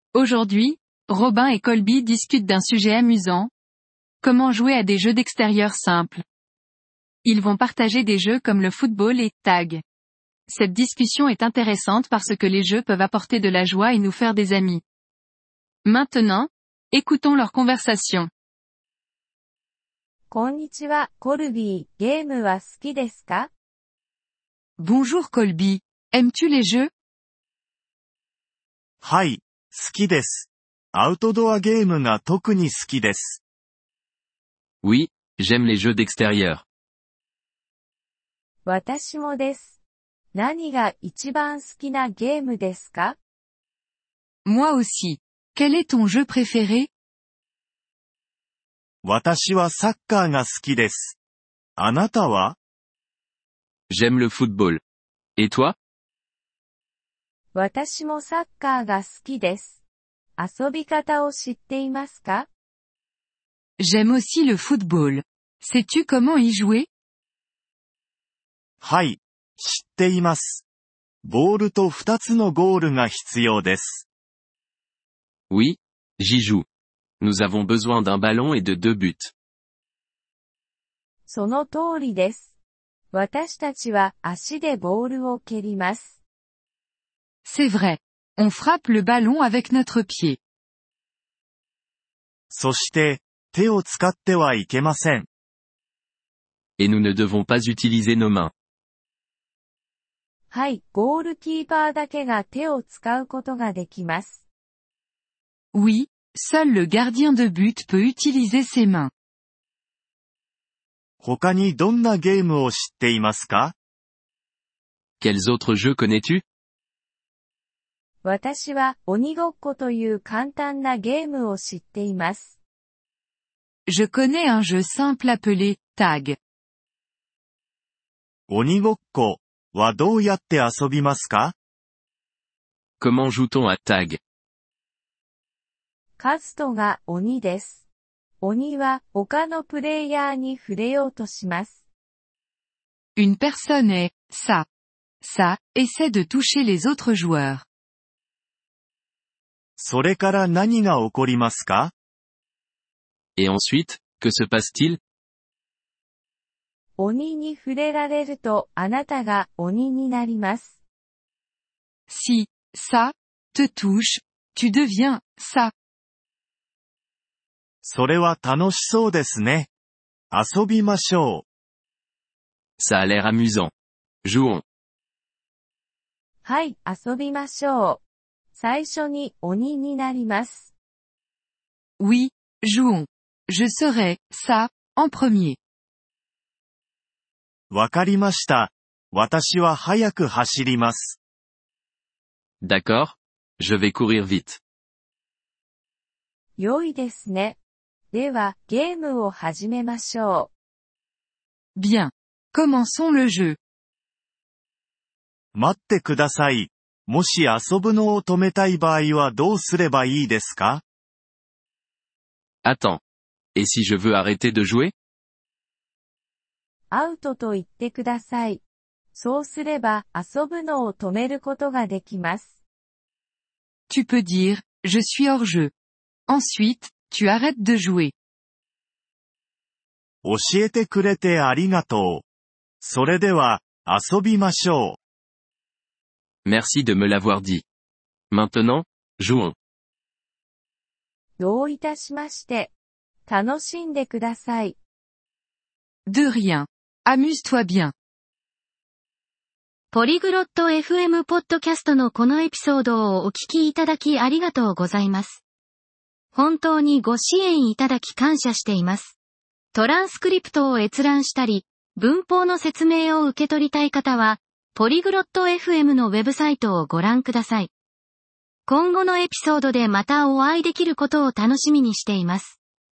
Aujourd'hui, Robin et Colby discutent d'un sujet amusant. Comment jouer à des jeux d'extérieur simples. Ils vont partager des jeux comme le football et tag. Cette discussion est intéressante parce que les jeux peuvent apporter de la joie et nous faire des amis. Maintenant, écoutons leur conversation. こんにちは、コルビー。ゲームは好きですか Bonjour Colby. Aimes-tu les jeux はい、好きです。アウトドアゲームが特に好きです。 Oui, j'aime les jeux d'extérieur. 私もです。何が一番好きなゲームですか Moi aussi. Quel est ton jeu préféré 私はサッカーが好きです。あなたは J'aime le football. Et toi 私もサッカーが好きです。遊び方を知っていますか J'aime aussi le football. Sais-tu comment y jouer はい、知っています。ボールと2つのゴールが必要です。 Oui, j'y joue. Nous avons besoin d'un ballon et de deux buts. その通りです。私たちは足でボールを蹴ります。 C'est vrai. On frappe le ballon avec notre pied. そして、手を使ってはいけません。 Et nous ne devons pas utiliser nos mains. はい、ゴールキーパーだけが手を使うことができます。 Oui, seul le gardien de but peut utiliser ses mains. 他にどんなゲームを知っていますか Quels autres jeux connais-tu 私は鬼ごっこという簡単なゲームを知っています。 Je connais un jeu simple appelé tag. 鬼ごっこはどうやって遊びますか Comment joue-t-on à tag カズトが鬼です。鬼は他のプレイヤーに触れようとします。 Une personne est ça. Ça essaie de toucher les autres joueurs. それから何が起こりますか Et ensuite, que se passe-t-il 鬼に触れられるとあなたが鬼になります。 Si ça te touche, tu deviens ça. それは楽しそうですね。遊びましょう。 Ça a l'air amusant. Jouons. はい、遊びましょう。最初に鬼になります。 Oui, jouons. Je serai ça en premier. わかりました。私は早く走ります。 D'accord Je vais courir vite. 良いですね。では、ゲームを始めましょ Bien. Commençons le jeu. 待ってください。もし遊ぶのを止めたい場合はどうすればいいですか Attends. Et si je veux arrêter de jouer う。アウトと言ってください。そうすれば遊ぶのを止めることができます。 Tu peux dire, je suis hors jeu. Ensuite, tu arrêtes de jouer. 教えてくれてありがとう。それでは、遊びましょう。 Merci de me l'avoir dit. Maintenant, jouons. どういたしまして。楽しんでください。 De rien. Amuse-toi bien. ポリグロット FM ポッドキャストのこのエピソードをお聞きいただきありがとうございます。本当にご支援いただき感謝しています。トランスクリプトを閲覧したり、文法の説明を受け取りたい方は、ポリグロット FM のウェブサイトをご覧ください。今後のエピソードでまたお会いできることを楽しみにしています。